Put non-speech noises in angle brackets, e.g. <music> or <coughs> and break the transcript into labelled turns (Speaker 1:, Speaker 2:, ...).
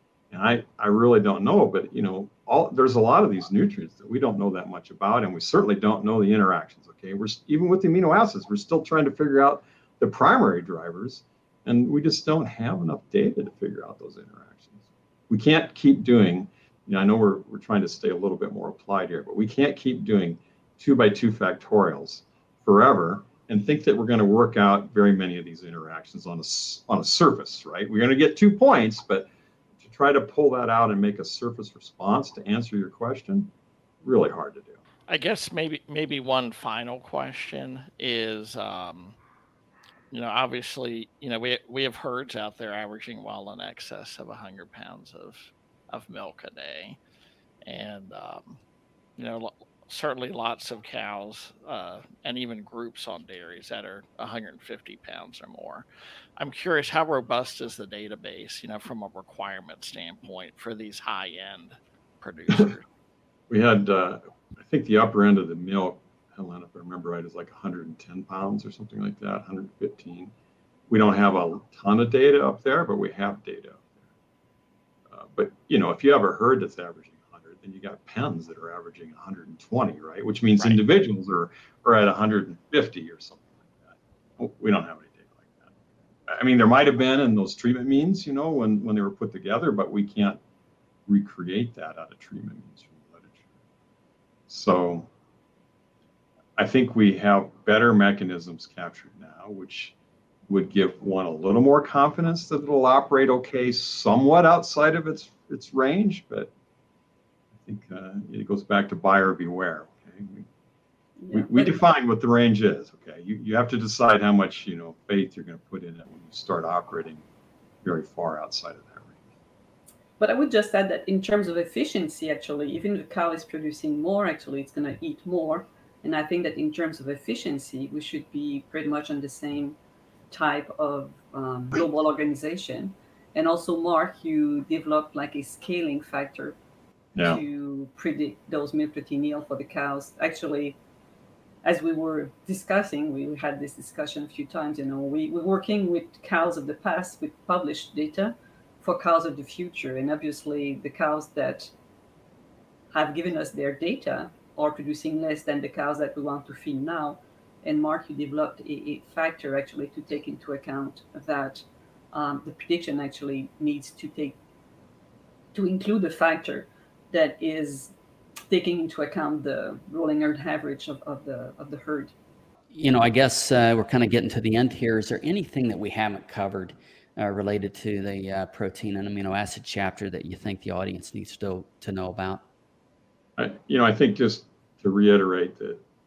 Speaker 1: And I, I really don't know, but you know, all there's a lot of these nutrients that we don't know that much about, and we certainly don't know the interactions. Okay, we're even with the amino acids, we're still trying to figure out the primary drivers, and we just don't have enough data to figure out those interactions we can't keep doing, you know, I know we're, we're trying to stay a little bit more applied here, but we can't keep doing two by two factorials forever and think that we're going to work out very many of these interactions on a, on a surface, right? We're going to get two points, but try to pull that out and make a surface response to answer your question, really hard to do.
Speaker 2: I guess maybe maybe one final question is um, you know, obviously, you know, we we have herds out there averaging well in excess of hundred pounds of of milk a day, and um, you know, certainly lots of cows uh, and even groups on dairies that are 150 pounds or more. I'm curious, how robust is the database? You know, from a requirement standpoint for these high end producers. <coughs>
Speaker 1: we had, uh, I think, the upper end of the milk Helen, if I remember right, is like 110 pounds or something like that, 115. We don't have a ton of data up there, but we have data. Uh, but you know, if you have a herd that's averaging 100, then you got pens that are averaging 120, right? Which means right. individuals are are at 150 or something like that. We don't have any data like that. I mean, there might have been in those treatment means, you know, when when they were put together, but we can't recreate that out of treatment means from the literature. So I think we have better mechanisms captured now, which would give one a little more confidence that it'll operate okay, somewhat outside of its its range. But think uh, it goes back to buyer beware. Okay, we, yeah, we, we define what the range is. Okay, you, you have to decide how much you know faith you're going to put in it when you start operating very far outside of that range.
Speaker 3: But I would just add that in terms of efficiency, actually, even if the cow is producing more, actually, it's going to eat more and I think that in terms of efficiency, we should be pretty much on the same type of um, global organization. And also, Mark, you developed like a scaling factor yeah. to predict those milk protein yield for the cows. Actually, as we were discussing, we had this discussion a few times. You know, we, we're working with cows of the past with published data for cows of the future. And obviously, the cows that have given us their data are producing less than the cows that we want to feed now. And Mark, you developed a, a factor actually to take into account that um, the prediction actually needs to take to include a factor that is taking into account the rolling herd average of, of the of the herd.
Speaker 4: You know, I guess uh, we're kind of getting to the end here. Is there anything that we haven't covered uh, related to the uh, protein and amino acid chapter that you think the audience needs to to know about?
Speaker 1: I, you know, I think just to reiterate that,